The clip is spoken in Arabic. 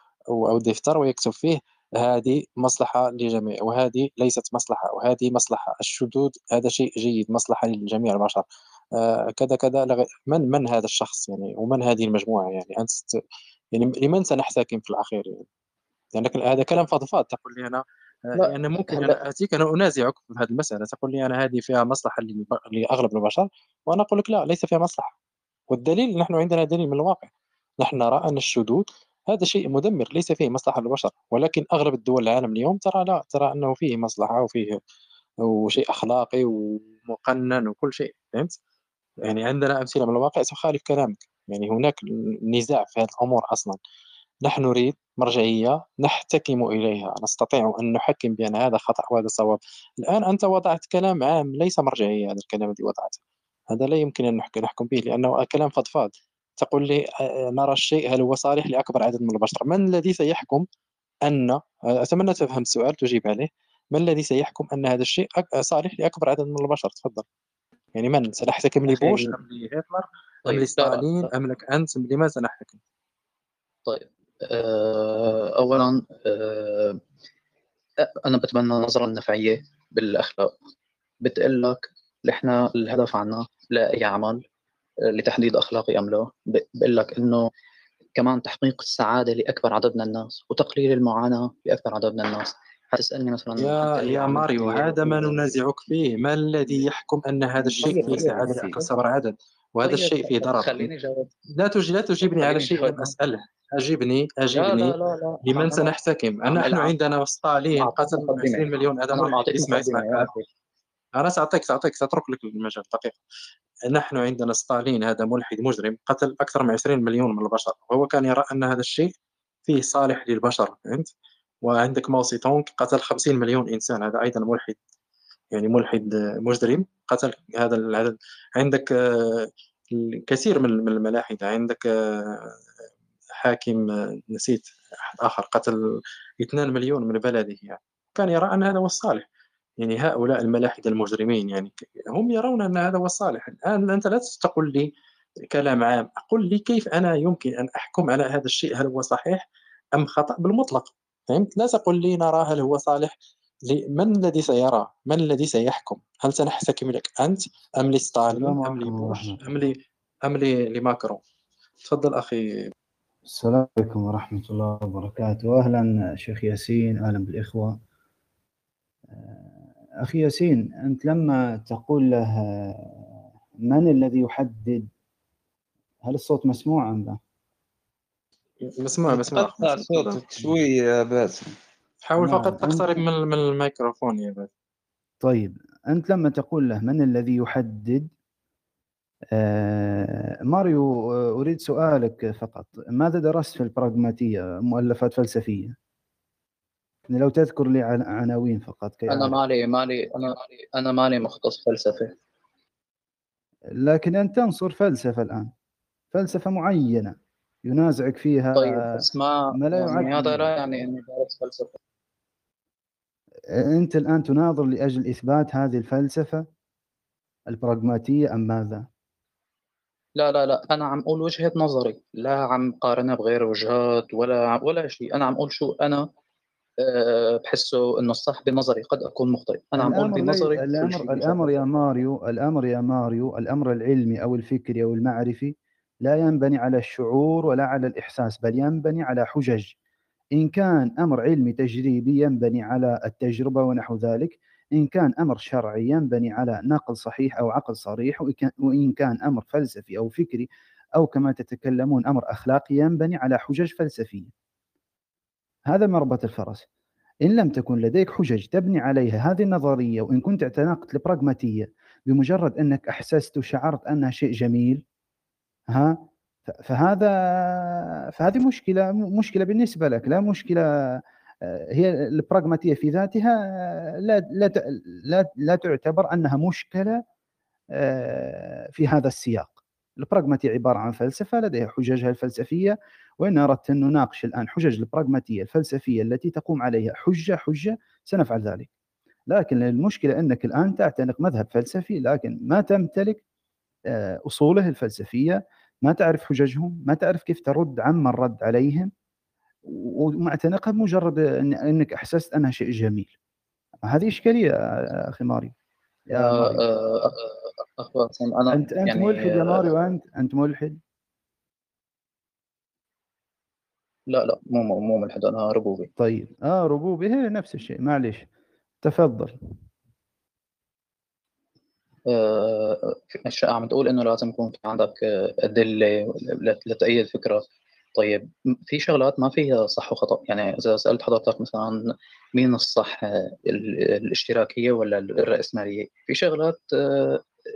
أو, دفتر ويكتب فيه هذه مصلحة للجميع وهذه ليست مصلحة وهذه مصلحة الشذوذ هذا شيء جيد مصلحة لجميع البشر. آه كذا كذا لغ... من من هذا الشخص يعني؟ ومن هذه المجموعة يعني؟ أنت يعني لمن سنحتكم في الأخير يعني؟ لأنك يعني هذا كلام فضفاض تقول لي أنا يعني ممكن أنا آتيك أنا أنازعك في هذه المسألة. تقول لي أنا هذه فيها مصلحة لأغلب البشر وأنا أقول لك لا ليس فيها مصلحة. والدليل نحن عندنا دليل من الواقع. نحن نرى أن الشذوذ هذا شيء مدمر ليس فيه مصلحة للبشر. ولكن أغلب الدول العالم اليوم ترى لا ترى أنه فيه مصلحة وفيه وشيء أخلاقي ومقنن وكل شيء. فهمت؟ يعني عندنا أمثلة من الواقع تخالف كلامك. يعني هناك نزاع في هذه الأمور أصلا. نحن نريد مرجعية نحتكم إليها نستطيع أن نحكم بأن هذا خطأ وهذا صواب الآن أنت وضعت كلام عام ليس مرجعية هذا الكلام الذي وضعته. هذا لا يمكن أن نحكم به لأنه كلام فضفاض. تقول لي نرى الشيء هل هو صالح لأكبر عدد من البشر؟ من الذي سيحكم أن أتمنى تفهم السؤال تجيب عليه. من الذي سيحكم أن هذا الشيء صالح لأكبر عدد من البشر؟ تفضل. يعني من؟ سنحتكم لبوش؟ أم لهتلر أم لستالين أم لك أنت؟ لماذا سنحتكم طيب. آه، اولا آه، أنا بتبنى نظره النفعيه بالأخلاق. بتقول لك إحنا الهدف عنا لا اي عمل آه، لتحديد أخلاقي أم لا. بقول لك إنه كمان تحقيق السعادة لأكبر عدد من الناس وتقليل المعاناة لأكبر عدد من الناس. حتسألني مثلا يا يا ماريو هذا ما ننازعك فيه. ما الذي يحكم أن هذا الشيء فيه سعاده اكبر عدد. وهذا الشيء فيه ضرر. خليني جاوب لا تجي لا تجيبني على شيء لم أسأله. لا لا لا لا. لمن سنحتكم؟ نحن عندنا ستالين قتل 20 مليون آدم اسمع اسمع أنا سأعطيك سأعطيك سأترك لك المجال. دقيقة. نحن عندنا ستالين هذا ملحد مجرم قتل أكثر من 20 مليون من البشر. وهو كان يرى أن هذا الشيء فيه صالح للبشر فهمت؟ وعندك موسي تونغ قتل 50 مليون إنسان. هذا أيضا ملحد يعني ملحد مجرم قتل هذا العدد عندك الكثير من الملاحدة. عندك حاكم نسيت أحد آخر قتل 2 مليون من بلده يعني. كان يرى أن هذا هو الصالح. يعني هؤلاء الملاحدة المجرمين يعني هم يرون أن هذا هو الصالح. الآن أنت لا تقول لي كلام عام. قل لي كيف أنا يمكن أن أحكم على هذا الشيء هل هو صحيح أم خطأ؟ بالمطلق. فهمت؟ لا تقول لي نرى هل هو صالح من الذي سيرى؟ من الذي سيحكم؟ هل سنحتكم لك أنت أم لستالين؟ أم لبوش؟ أم لي أم لماكرون تفضل أخي. السلام عليكم ورحمة الله وبركاته. أهلا شيخ ياسين أهلا بالإخوة. آه، أخي ياسين أنت لما تقول له من الذي يحدد هل الصوت مسموع أم لا؟ مسموع مسموع. قطع صوتك شوي يا باسم. حاول نعم، فقط تقترب من من الميكروفون يا باسم طيب أنت لما تقول له من الذي يحدد؟ آه، ماريو آه، أريد سؤالك فقط. ماذا درست في البراغماتية مؤلفات فلسفية؟ لو تذكر لي عناوين فقط كي أنا مالي مالي أنا أنا مالي مختص فلسفة لكن أنت تنصر فلسفة الآن. فلسفة معينة ينازعك فيها طيب بس ما, ما لا يعني هذا لا يعني إني دارس فلسفة. أنت الآن تناظر لأجل إثبات هذه الفلسفة البراغماتية أم ماذا؟ لا لا لا. أنا عم أقول وجهة نظري. لا عم قارنها بغير وجهات ولا ولا شيء. أنا عم أقول شو أنا آه، بحسه إنه الصح بنظري قد أكون مخطئ. أنا عم أقول بنظري الامر الأمر يا ماريو الأمر يا ماريو الأمر العلمي أو الفكري أو المعرفي لا ينبني على الشعور ولا على الإحساس بل ينبني على حجج. إن كان أمر علمي تجريبي ينبني على التجربة ونحو ذلك إن كان أمر شرعي ينبني على نقل صحيح أو عقل صريح وإن كان أمر فلسفي أو فكري أو كما تتكلمون أمر اخلاقي ينبني على حجج فلسفية. هذا مربط الفرس. إن لم تكن لديك حجج تبني عليها هذه النظرية وإن كنت اعتنقت البراغماتية بمجرد أنك أحسست وشعرت أنها شيء جميل ها؟ فهذا فهذه مشكلة مشكلة بالنسبة لك لا مشكلة آه، هي البراغماتية في ذاتها لا لا لا, لا تعتبر أنها مشكلة آه، في هذا السياق. البراغماتية عبارة عن فلسفة لديها حججها الفلسفية وإن أردت أن نناقش الآن حجج البراغماتية الفلسفية التي تقوم عليها حجة حجة سنفعل ذلك. لكن المشكلة أنك الآن تعتنق مذهب فلسفي لكن ما تمتلك آه، أصوله الفلسفية ما تعرف حججهم ما تعرف كيف ترد عما الرد عليهم ومعتنقها بمجرد أنك أحسست أنها شيء جميل. هذه إشكالية أخي ماري. يا آه، آه، أخوة أنا أنت أنت يعني ملحد يا ماريو أنت أنت ملحد؟ لا لا مو مو, ملحد أنا ربوبي. طيب آه ربوبي هي نفس الشيء معليش. تفضل. آه عم تقول إنه لازم يكون في عندك أدلة لتأيد فكرة. طيب في شغلات ما فيها صح وخطأ. يعني إذا سألت حضرتك مثلا مين الصح الاشتراكية ولا الرأسمالية؟ في شغلات آه،